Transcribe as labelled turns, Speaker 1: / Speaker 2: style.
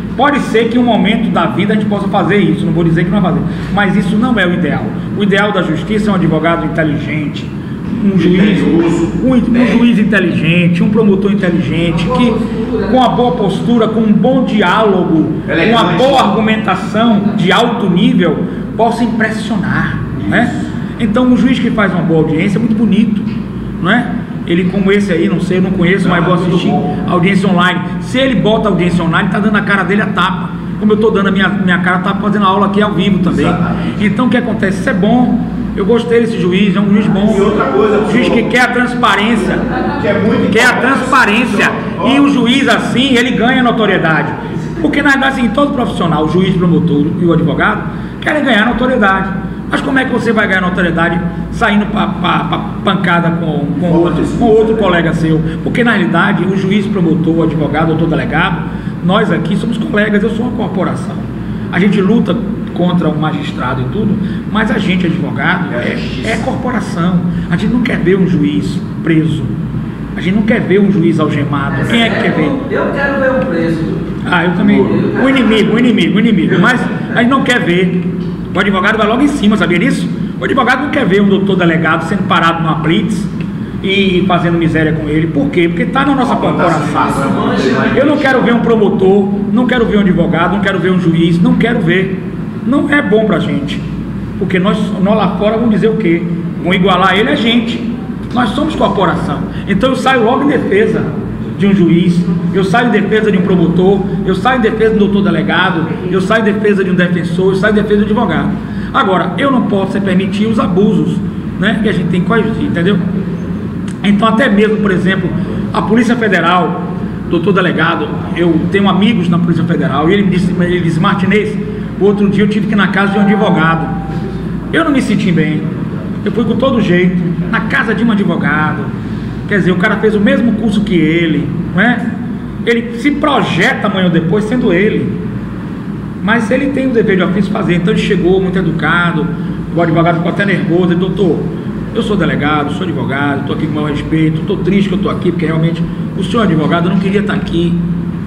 Speaker 1: Pode ser que em um momento da vida a gente possa fazer isso, não vou dizer que não vai fazer, mas isso não é o ideal. O ideal da justiça é um advogado inteligente, um juiz, um, um juiz inteligente, um promotor inteligente, que com a boa postura, com um bom diálogo, com uma boa argumentação de alto nível, possa impressionar, né? Então, um juiz que faz uma boa audiência é muito bonito, não é? Ele como esse aí, não sei, eu não conheço, mas
Speaker 2: é
Speaker 1: vou assistir audiência online. Se ele bota audiência online, tá dando a cara dele a tapa. Como eu estou dando a minha, minha cara, tá fazendo aula aqui ao vivo também.
Speaker 2: Exatamente.
Speaker 1: Então o que acontece? Isso é bom. Eu gostei desse juiz, é um juiz bom.
Speaker 2: E outra coisa,
Speaker 1: um juiz que quer a transparência.
Speaker 2: Que é muito
Speaker 1: Quer a transparência. E o juiz assim, ele ganha notoriedade. Porque na verdade, assim, todo profissional, o juiz, o promotor e o advogado, querem ganhar notoriedade. Mas como é que você vai ganhar notoriedade saindo para pancada com, com, outro, com outro colega seu? Porque na realidade o juiz, promotor, o advogado, doutor delegado, nós aqui somos colegas, eu sou uma corporação. A gente luta contra o magistrado e tudo, mas a gente, advogado, é, é corporação. A gente não quer ver um juiz preso. A gente não quer ver um juiz algemado. Quem é que quer ver?
Speaker 3: Eu quero ver um preso.
Speaker 1: Ah, eu também. O inimigo, o inimigo, o inimigo. Mas a gente não quer ver. O advogado vai logo em cima, sabia disso? O advogado não quer ver um doutor delegado sendo parado numa blitz e fazendo miséria com ele. Por quê? Porque está na nossa corporação. Eu não quero ver um promotor, não quero ver um advogado, não quero ver um juiz, não quero ver. Não é bom pra gente. Porque nós, nós lá fora vamos dizer o quê? Vão igualar ele a gente. Nós somos corporação. Então eu saio logo em defesa de um juiz, eu saio em defesa de um promotor, eu saio em defesa de um doutor delegado, eu saio em defesa de um defensor, eu saio em defesa de um advogado. Agora, eu não posso permitir os abusos né, que a gente tem que coagir, entendeu? Então, até mesmo, por exemplo, a Polícia Federal, doutor delegado, eu tenho amigos na Polícia Federal, e ele me disse, ele disse Martinez, outro dia eu tive que ir na casa de um advogado. Eu não me senti bem. Eu fui com todo jeito, na casa de um advogado. Quer dizer, o cara fez o mesmo curso que ele, não é? Ele se projeta amanhã ou depois sendo ele. Mas ele tem o dever de ofício fazer. Então ele chegou muito educado, o advogado ficou até nervoso, ele, doutor, eu sou delegado, sou advogado, estou aqui com o maior respeito, estou triste que eu estou aqui, porque realmente o senhor advogado não queria estar aqui.